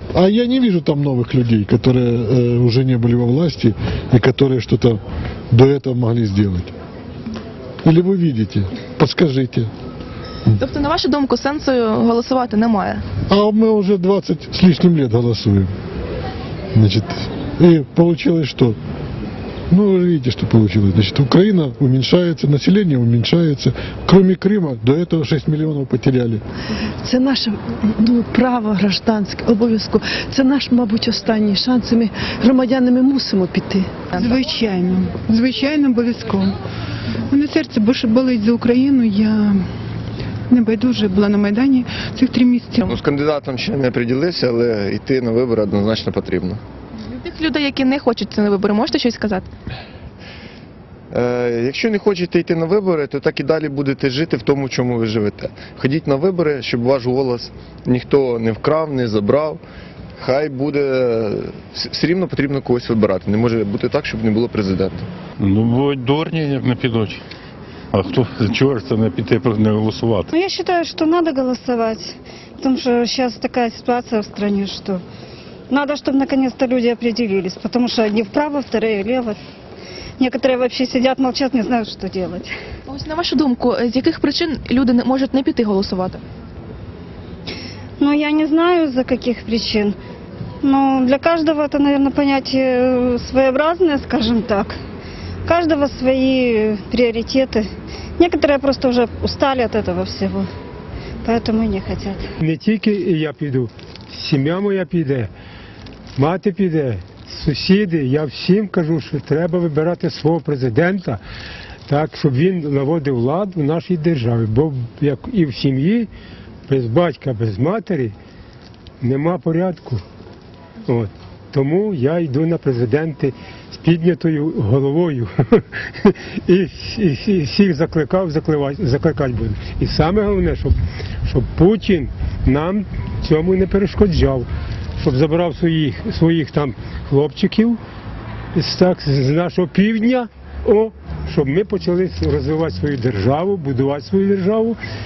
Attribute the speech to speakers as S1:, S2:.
S1: А я не вижу там новых людей, которые э, уже не были во власти и которые что-то до этого могли сделать. Или вы видите? Подскажите.
S2: Тобто, на вашу думку, сенсу голосувати немає.
S1: А мы уже 20 с лишним лет голосуем. Значит, и получилось что? Ну, видите, что получилось. Значит, Украина уменьшается, население уменьшается. Кроме Крыма, до этого 6 миллионов потеряли.
S3: Це наше ну, право гражданське, обов'язково. Це наш, мабуть, останній шанс. Ми громадянами мусимо піти.
S4: Звичайно, звичайно, обов'язково. Мене серце більше болить за Україну. Я не байдуже була на Майдані цих три місяці.
S5: Ну, з кандидатом ще не приділися, але йти на вибори однозначно потрібно.
S2: Тих людей, які не хочуть йти на вибори, можете щось сказати?
S5: Е, якщо не хочете йти на вибори, то так і далі будете жити в тому, чому ви живете. Ходіть на вибори, щоб ваш голос ніхто не вкрав, не забрав. Хай буде все рівно потрібно когось вибирати. Не може бути так, щоб не було президента.
S6: Ну, бо дурні не підуть. А хто чого ж це не піти не голосувати?
S7: Ну, я считаю, что надо голосовать, потому что сейчас такая ситуация в стране, что Надо, чтобы наконец-то люди определились, потому что одни вправо, вторые влево. Некоторые вообще сидят, молчат, не знают, что делать.
S2: Ось на вашу думку, з каких причин люди не не піти голосовать?
S7: Ну, я не знаю, за каких причин. Но для каждого это, наверное, понятие э, своеобразное, скажем так. У каждого свои приоритеты. Некоторые просто уже устали от этого всего, поэтому и не хотят.
S8: Не тільки я пойду. сім'я моя піде. Мати піде, сусіди. Я всім кажу, що треба вибирати свого президента, так, щоб він наводив лад в нашій державі. Бо як і в сім'ї, без батька, без матері нема порядку. От. Тому я йду на президенти з піднятою головою і, всіх закликав, закликати буду. І саме головне, щоб, щоб Путін нам цьому не перешкоджав, щоб забрав своїх, своїх там хлопчиків так, з нашого півдня, о, щоб ми почали розвивати свою державу, будувати свою державу,